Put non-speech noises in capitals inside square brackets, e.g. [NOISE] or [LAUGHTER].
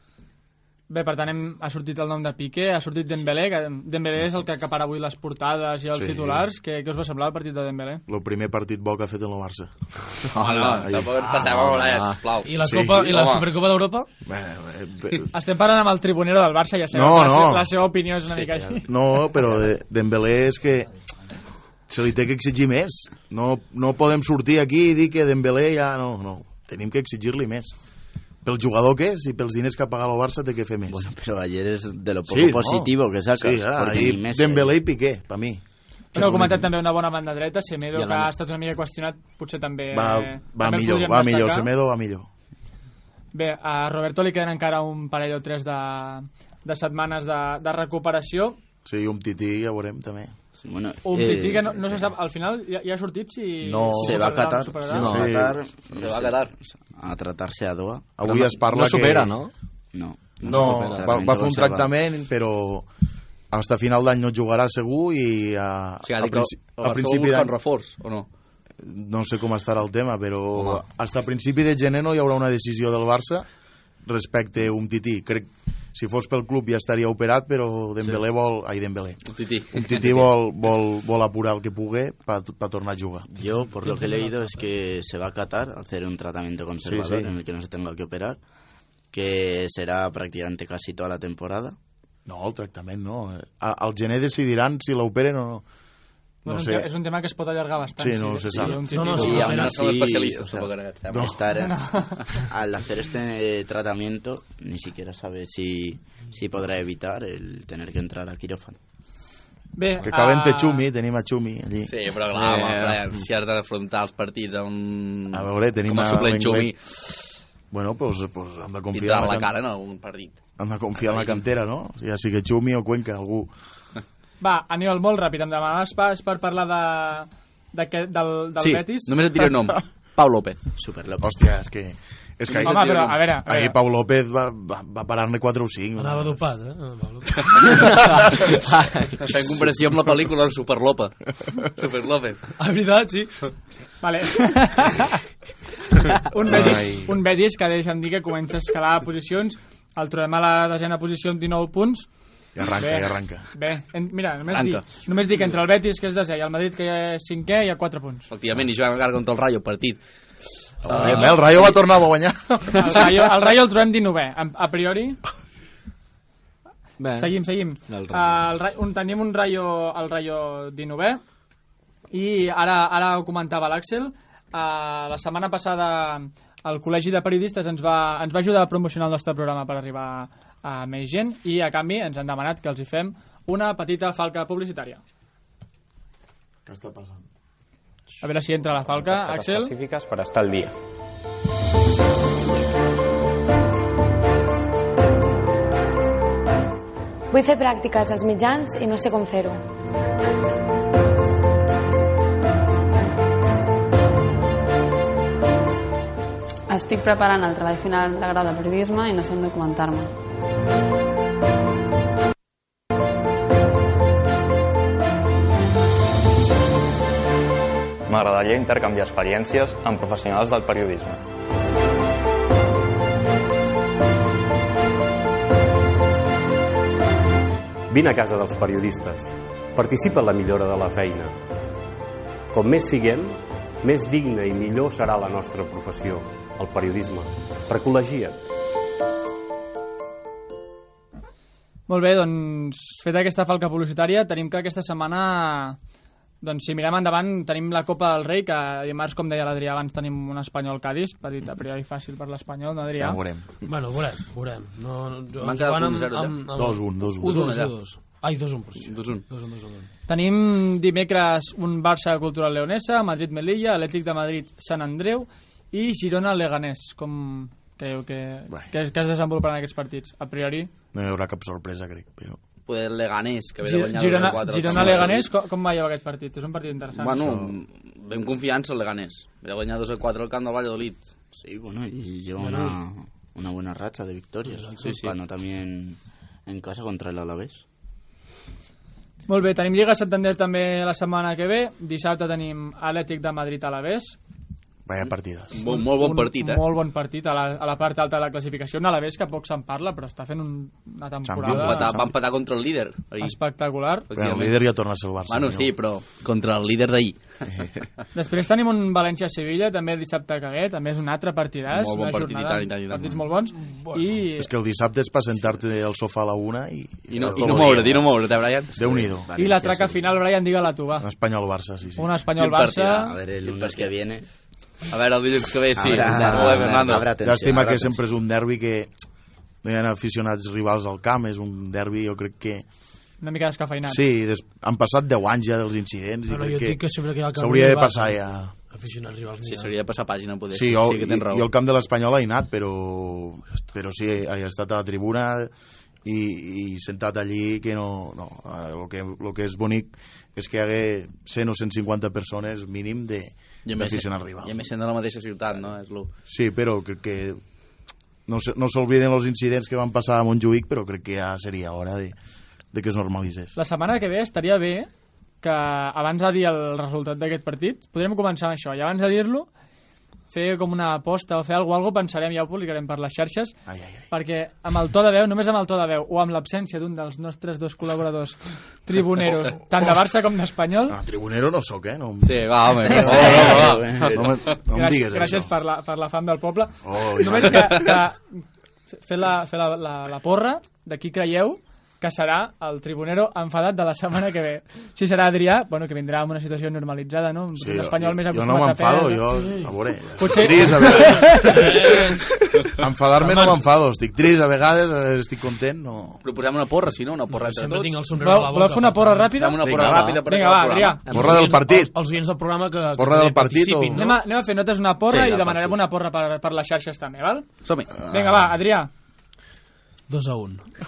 Bé, per tant, hem, ha sortit el nom de Piqué, ha sortit Dembélé, que Dembélé és el que acapara avui les portades i els Sí. titulars. Què, què us va semblar el partit de Dembélé? El primer partit bo que ha fet el Barça. No, no, tampoc ens passem a voler, sisplau. I la, Sí, Copa, i la home. Supercopa d'Europa? Estem parlant amb el tribunero del Barça, ja sabeu No, que la, no. se- la seva opinió és una mica així. No, però de- Dembélé és que se li té que exigir més. No, no podem sortir aquí i dir que Dembélé ja... No, no. Tenim que exigir-li més. Pel jugador que és i pels diners que ha pagat el Barça té que fer més. Bueno, pero ayer es de lo poco Sí, no. positivo que sacas, sí, ah, porque ahí ni Messi... Dembélé i Piqué, per mi. Però heu comentat també una bona banda dreta, Semedo, que ha estat una mica qüestionat, potser també... Va, eh, va també millor, va millor. Semedo va millor. Bé, a Roberto li queden encara un parell o tres de, de setmanes de, de recuperació. Sí, un tití ja veurem també. Bueno, Un eh, tití que no, no se sap, al final ja, ja ha sortit si... No. si se va a Qatar, va No. a Qatar, Se va a Qatar. a tratarse a Doha. Avui no, es parla no supera, que... no? No, No, supera. va, va fer un tractament, però hasta final d'any no jugarà segur i a, O sigui, a, princi a Barcelona principi d'any reforç, o no? no sé com estarà el tema, però Home. hasta principi de gener no hi haurà una decisió del Barça respecte a un tití. Crec, si fos pel club ja estaria operat, però Dembélé vol... Ai, Dembélé. Un tití. Un tití vol, vol, vol apurar el que pugui per tornar a jugar. Yo, por lo que he leído, es que se va a Qatar a hacer un tratamiento conservador Sí, sí. en el que no se tenga que operar, que será prácticamente casi toda la temporada. No, el tractament no. Al gener decidiran si l'operen o no. No Bueno, sé. És un tema que es pot allargar bastant. Sí, no se sap. un No, no, sí, Y no, aún no, así, som especialistes, o sea, tampoc en aquest tema. estar, [LAUGHS] al hacer este tratamiento, ni siquiera sabe si, si podrá evitar el tener que entrar a quirófano. Bé, Que calente ah, Xumi, tenim a Xumi allí. Sí, però clar, Eh, home, si has d'afrontar els partits amb... A veure, tenim com a a suplent Xumi. Bueno, pues, pues hem de confiar tindrà en la la, cara en algun partit. hem de confiar en la cantera, no? Ja sigui Xumi o Cuenca, algú. Va, Aníbal, molt ràpid, em demanaves pas per parlar de, de que, del, del sí, Betis. només et diré un nom. [LAUGHS] Pau López. Super López. Hòstia, és que... És que Home, però, a veure, a ahir veure. Pau López va, va, va parar-ne 4 o 5. Anava dopat, eh? Ah, Pablo. Fem comparació amb la pel·lícula Super López. Super López. Ah, veritat, sí. Vale. [LAUGHS] un, Betis, un Betis que deixa'm dir que comença a escalar posicions. El trobem a la desena posició amb 19 punts. I arranca, Bé. i arranca. Bé, en, mira, només Arranca. dic, només dic que entre el Betis, que és desè, i el Madrid, que és cinquè, hi ha 4 punts. Efectivament, i jugant encara contra el Rayo, partit. Uh, el Rayo va tornar a guanyar. El Rayo el, Rayo el trobem 19è. A, a priori, Bé, seguim, seguim. El Rayo. el, Ra- un, tenim un Rayo, el Rayo 19è, i ara, ara ho comentava l'Àxel, uh, la setmana passada el Col·legi de Periodistes ens va, ens va ajudar a promocionar el nostre programa per arribar a més gent i a canvi ens han demanat que els hi fem una petita falca publicitària. Què està passant? A veure si entra la falca, Àxel. específicas para estar al día. Vull fer pràctiques als mitjans i no sé com fer-ho. Estic preparant el treball final de grau de periodisme i no sé on documentar-me. M'agradaria intercanviar experiències amb professionals del periodisme. Vine a casa dels periodistes. Participa en la millora de la feina. Com més siguem, més digna i millor serà la nostra professió, el periodisme. Recol·legia't. Molt bé, doncs, feta aquesta falca publicitària, tenim que aquesta setmana, doncs si mirem endavant, tenim la Copa del Rei, que dimarts, com deia l'Adrià abans, tenim un Espanyol-Cádiz, petit a priori fàcil per l'Espanyol, no, Adrià? Ja ho veurem. Bueno, veurem, veurem. No, no, Van quedar jugant amb- 1-0, amb- amb- 2-1, 2-1. 1-2, 2-1, 2-2. Ai, 2-1, per si. 2-1. 2-1, 2-1. Tenim dimecres un Barça Cultural Leonesa, Madrid-Melilla, Atlètic de Madrid Sant Andreu i Girona-Leganés. Com creieu que, que, que es desenvoluparan aquests partits? A priori, No hi haurà cap sorpresa, crec. Però... Poder el Leganés, que ve de guanyar Girona- 2-4. Girona-Leganés, com, com veieu aquest partit? És un partit interessant. Bueno, ben confiança el Leganés. Ve de guanyar 2-4 al camp del Valladolid. Sí, bueno, y lleva Bueno. una, una buena racha de victorias. Sí, sí. Ganó también en casa contra el Alavés. Molt bé, tenim Lliga Santander també la setmana que ve. Dissabte tenim Atlètic de Madrid a l'Alavés. Vaya partides. Un bon, molt bon partit, eh? Molt bon partit a la, a la part alta de la classificació. Un Alavés que poc se'n parla, però està fent un, una Va temporada empatar, va empatar contra el líder. Ahir. espectacular. Bueno, el líder ja torna a ser el Barça. Bueno, no? sí, però contra el líder d'ahir. [LAUGHS] Després tenim un València-Sevilla, també el dissabte que ve, també és un altre partidàs, Molt bon una partit, i jornada, tant, i tant, i tant. partits molt bons. I És que el dissabte és per sentar-te al sofà a la una i... I no, i no moure't, i no moure't, eh, Brian? Déu-n'hi-do. I la traca final, Brian, digue-la tu, va. Un Espanyol-Barça, sí, sí. Un Espanyol-Barça... A ver, el lunes que viene. A veure, el dilluns que ve, sí. Habrá- Molt bé, Fernando. habrá tensión, Llàstima que sempre és un derbi que no hi ha aficionats rivals al camp, és un derbi, jo crec que... Una mica descafeinat. Sí, des... han passat 10 anys ja dels incidents i Bueno, crec jo dic que sempre que hi ha el camp s'hauria de passar ja... Aficionats rivals Sí, ha. s'hauria de passar pàgina, poder. Sí, jo, sí que tens raó. jo el camp de l'Espanyol he anat, però, però sí, he estat a la tribuna i, i sentat allí que no... no el, que, el que és bonic és que hi hagué 100 o 150 persones mínim de I a més, d'aficionats i a més sent de la mateixa ciutat, no? És lo... Sí, però crec que no, se- no s'olviden els incidents que van passar a Montjuïc, però crec que ja seria hora de, de que es normalitzés. La setmana que ve estaria bé que abans de dir el resultat d'aquest partit, podríem començar amb això, i abans de dir-lo, fer com una aposta o fer alguna cosa, pensarem, ja ho publicarem per les xarxes, Ai, ai, ai. perquè amb el to de veu, només amb el to de veu, o amb l'absència d'un dels nostres dos col·laboradors tribuneros, [LAUGHS] tant de Barça com d'Espanyol, No, tribunero no sóc, eh? No, Sí, va, home. no, [LAUGHS] va, va, va. no, me- no em digues gràcies això. per la, per la fam del poble. Oh, Només ja. que, que fer, la, fer la, la, la porra de qui creieu que serà el tribunero enfadat de la setmana que ve. Si serà Adrià, bueno, que vindrà amb una situació normalitzada, no? Un, Sí, espanyol més jo no acostumat a m'enfado, perdre. jo, a veure, Potser- trist, a vegades. [LAUGHS] Enfadar-me no m'enfado, estic trist, a vegades estic content, no... Proposem una porra, si no? Una porra entre tots. tinc a la Voleu, boca. voleu fer una porra ràpida? Fem una porra Vinga, va. ràpida per Vinga, va, el Adrià. Porra del partit. Els, oients del programa que... Porra del partit o- Anem a, anem a fer notes una porra Sí, i demanarem una porra per, per les xarxes també, val? Som-hi. Vinga, va, Adrià. 2 a 1.